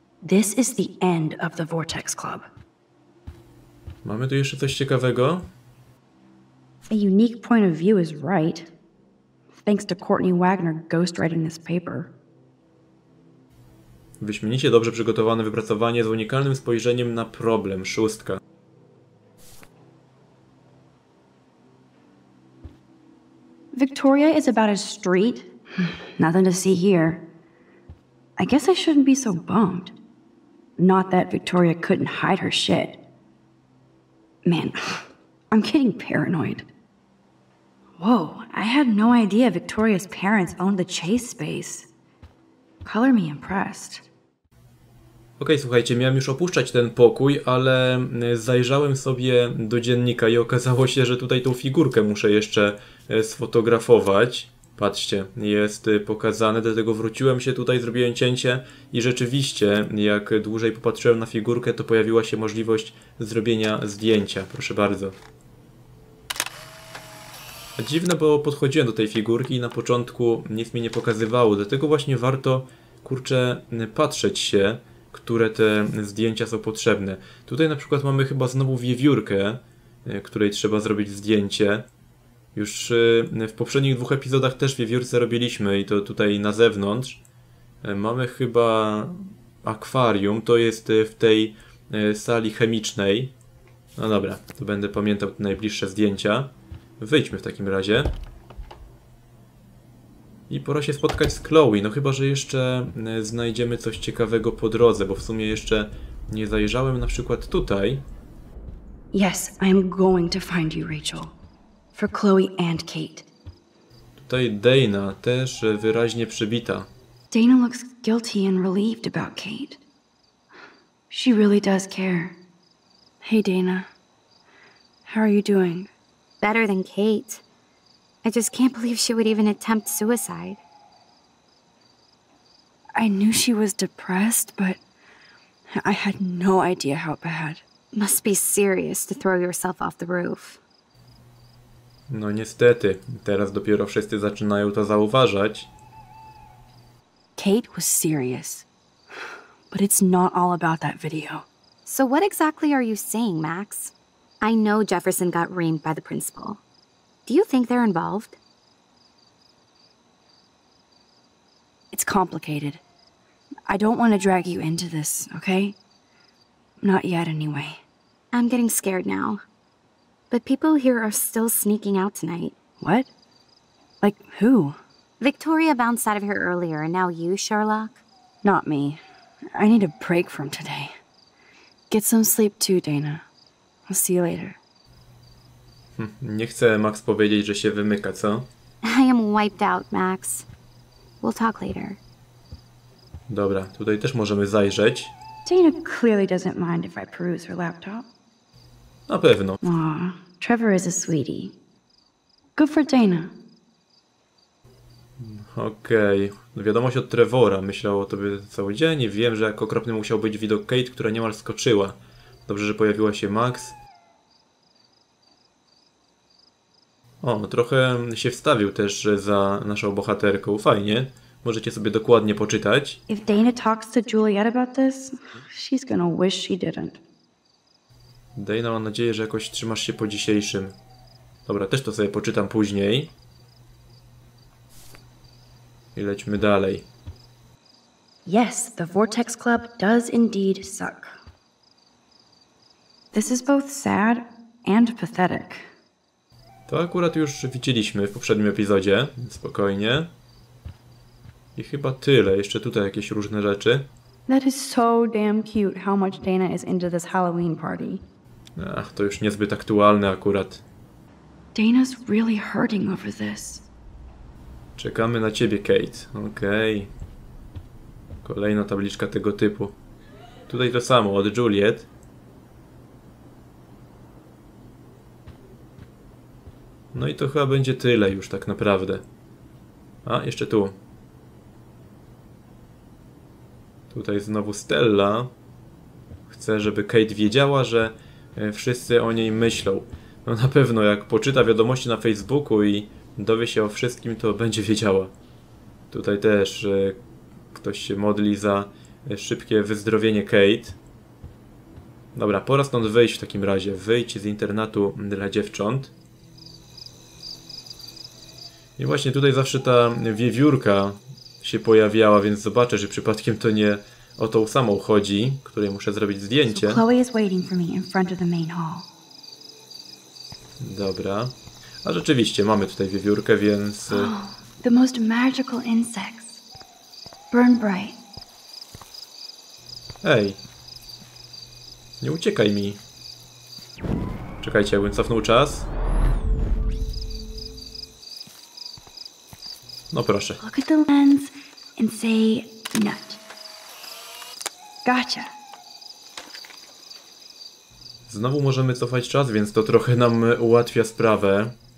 This is the end of the Vortex Club. Mamy tu jeszcze coś ciekawego? A unique point of view is right. Thanks to Courtney Wagner ghostwriting this paper. Wyśmienicie dobrze przygotowane wypracowanie z unikalnym spojrzeniem na problem. Szóstka. Victoria is about as street. Nothing to see here. I guess I shouldn't be so bummed. Not that Victoria couldn't hide her shit. Man, I'm getting paranoid. Whoa, I had no idea Victoria's parents owned the chase space. Color me impressed. Okej, słuchajcie, miałem już opuszczać ten pokój, ale y, zajrzałem sobie do dziennika i okazało się, że tutaj tą figurkę muszę jeszcze y, sfotografować. Patrzcie, jest y, pokazane, dlatego wróciłem się tutaj, zrobiłem cięcie i rzeczywiście, jak dłużej popatrzyłem na figurkę, to pojawiła się możliwość zrobienia zdjęcia. Proszę bardzo. Dziwne, bo podchodziłem do tej figurki i na początku nic mi nie pokazywało, dlatego właśnie warto, kurczę, patrzeć się które te zdjęcia są potrzebne. Tutaj na przykład mamy chyba znowu wiewiórkę, e, której trzeba zrobić zdjęcie. Już e, w poprzednich dwóch epizodach też wiewiórce robiliśmy i to tutaj na zewnątrz. E, Mamy chyba akwarium, to jest e, w tej e, sali chemicznej. No dobra, to będę pamiętał te najbliższe zdjęcia. Wyjdźmy w takim razie. I pora się spotkać z Chloe, no chyba, że jeszcze e, znajdziemy coś ciekawego po drodze, bo w sumie jeszcze nie zajrzałem na przykład tutaj. Yes, I am going to find you, Rachel. For Chloe and Kate. Tutaj Dana też wyraźnie przybita. Dana looks guilty and relieved about Kate. She really does care. Hey, Dana. How are you doing? Better than Kate. I just can't believe she would even attempt suicide. I knew she was depressed, but I had no idea how bad. Must be serious to throw yourself off the roof. No niestety, teraz dopiero wszyscy zaczynają to zauważać. Kate was serious. But it's not all about that video. So, what exactly are you saying, Max? I know Jefferson got reamed by the principal. Do you think they're involved? It's complicated. I don't want to drag you into this, okay? Not yet, anyway. I'm getting scared now. But people here are still sneaking out tonight. What? Like who? Victoria bounced out of here earlier, and now you, Sherlock? Not me. I need a break from today. Get some sleep too, Dana. I'll see you later. Nie chcę Max powiedzieć, że się wymyka, co? I am wiped out, Max. We'll talk later. Dobra, tutaj też możemy zajrzeć. Dana clearly doesn't mind if I peruse her laptop. Na pewno. Aw, Trevor is a sweetie. Good for Dana. Okej. Wiadomość od Trevora. Myślał o tobie cały dzień i wiem, że jak okropny musiał być widok Kate, która niemal skoczyła. Dobrze, że pojawiła się Max. O, no trochę się wstawił też za naszą bohaterką. Fajnie. Możecie sobie dokładnie poczytać. If Dana talks to Juliet about this, she's gonna wish she didn't. Dana, mam nadzieję, że jakoś trzymasz się po dzisiejszym. Dobra, też to sobie poczytam później. I lećmy dalej. Yes, the Vortex Club does indeed suck. This is both sad and pathetic. To akurat już widzieliśmy w poprzednim epizodzie. Spokojnie. I chyba tyle. Jeszcze tutaj jakieś różne rzeczy. That is so damn cute how much Dana is into this Halloween party. Ach, to już niezbyt aktualne akurat. Dana's really hurting over this. Czekamy na ciebie, Kate. Okej. Kolejna tabliczka tego typu. Tutaj to samo, od Juliet. No i to chyba będzie tyle już tak naprawdę. A, jeszcze tu. Tutaj znowu Stella. Chcę, żeby Kate wiedziała, że wszyscy o niej myślą. No na pewno, jak poczyta wiadomości na Facebooku i dowie się o wszystkim, to będzie wiedziała. Tutaj też e, ktoś się modli za e, szybkie wyzdrowienie Kate. Dobra, pora stąd wyjść w takim razie. Wyjdź z internatu dla dziewcząt. I właśnie tutaj zawsze ta wiewiórka się pojawiała, więc zobaczę, że przypadkiem to nie o tą samą chodzi, której muszę zrobić zdjęcie. Chloe is waiting for me in front of the main hall. Dobra. A rzeczywiście, mamy tutaj wiewiórkę, więc... y, The most magical insects. Burn bright. Ej. Nie uciekaj mi. Czekajcie, jakbym cofnął czas. No proszę. Look at the lens and say nut. Gotcha. Znowu możemy cofać czas, więc to trochę nam ułatwia sprawę.